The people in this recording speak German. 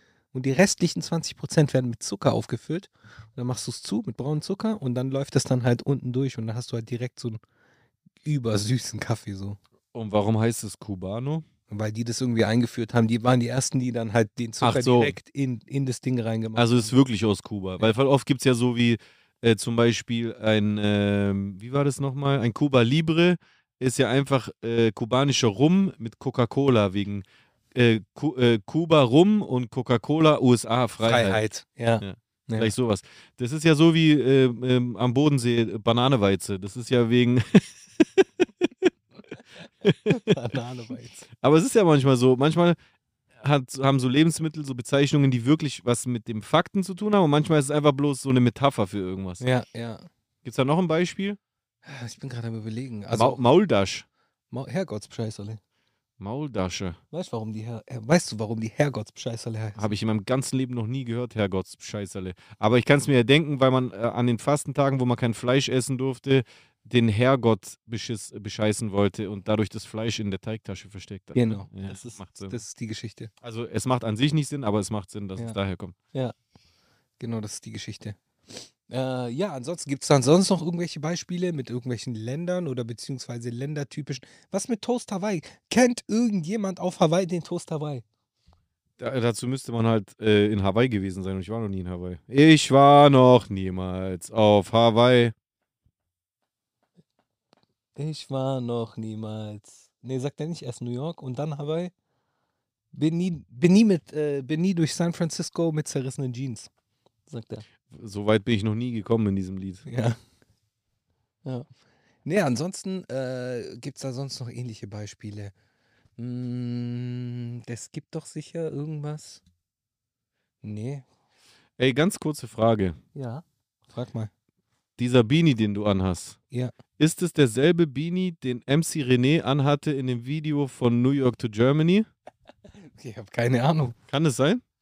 und die restlichen 20% werden mit Zucker aufgefüllt. Und dann machst du es zu mit braunem Zucker und dann läuft das dann halt unten durch und dann hast du halt direkt so einen übersüßen Kaffee so. Und warum heißt es Cubano? Weil die das irgendwie eingeführt haben, die waren die ersten, die dann halt den Zucker Ach so. direkt in, in das Ding reingemacht Also haben. ist wirklich aus Kuba. Weil voll oft gibt es ja so wie äh, zum Beispiel ein, ähm, wie war das nochmal? Ein Cuba Libre ist ja einfach äh, kubanischer Rum mit Coca-Cola wegen äh, Ku äh, Kuba Rum und Coca-Cola USA Freiheit. Freiheit. Ja. Ja. Ja. Vielleicht sowas. Das ist ja so wie äh, ähm, am Bodensee äh, Bananeweize. Das ist ja wegen. Banane war jetzt. Aber es ist ja manchmal so. Manchmal hat, haben so Lebensmittel so Bezeichnungen, die wirklich was mit dem Fakten zu tun haben. Und manchmal ist es einfach bloß so eine Metapher für irgendwas. Ja, ja. Gibt es da noch ein Beispiel? Ich bin gerade am überlegen. Also, Also, Mauldasch. Ma Herrgottsbescheißerle. Maultasche. Weißt, warum die Herr äh, weißt du, warum die Herrgottsbescheißerle heißt? Habe ich in meinem ganzen Leben noch nie gehört, Herrgotts Scheißerle. Aber ich kann es mir ja denken, weil man äh, an den Fastentagen, wo man kein Fleisch essen durfte, den Herrgott beschiss, äh, bescheißen wollte und dadurch das Fleisch in der Teigtasche versteckt hat. ne? Genau. Ja, das, ist, macht Sinn. das ist die Geschichte. also es macht an sich nicht Sinn, aber es macht Sinn, dass Ja. es daher kommt. Genau, das ist die Geschichte. Äh, ja, ansonsten gibt es dann sonst noch irgendwelche Beispiele mit irgendwelchen Ländern oder beziehungsweise ländertypischen. Was mit Toast Hawaii? Kennt irgendjemand auf Hawaii den Toast Hawaii? Da, dazu müsste man halt äh, in Hawaii gewesen sein und ich war noch nie in Hawaii. Ich war noch niemals auf Hawaii. Ich war noch niemals. Nee, sagt er nicht, erst New York und dann Hawaii. Bin nie, bin nie, mit, äh, bin nie durch San Francisco mit zerrissenen Jeans, sagt er. So weit bin ich noch nie gekommen in diesem Lied. Ja. Ja. Nee, ansonsten äh, gibt es da sonst noch ähnliche Beispiele. Mm, das gibt doch sicher irgendwas. Nee. Ey, ganz kurze Frage. Ja. Frag mal. dieser Beanie, den du anhast. Ja. Ist es derselbe Beanie, den MC René anhatte in dem Video von New York to Germany? Ich habe keine Ahnung. Kann es sein?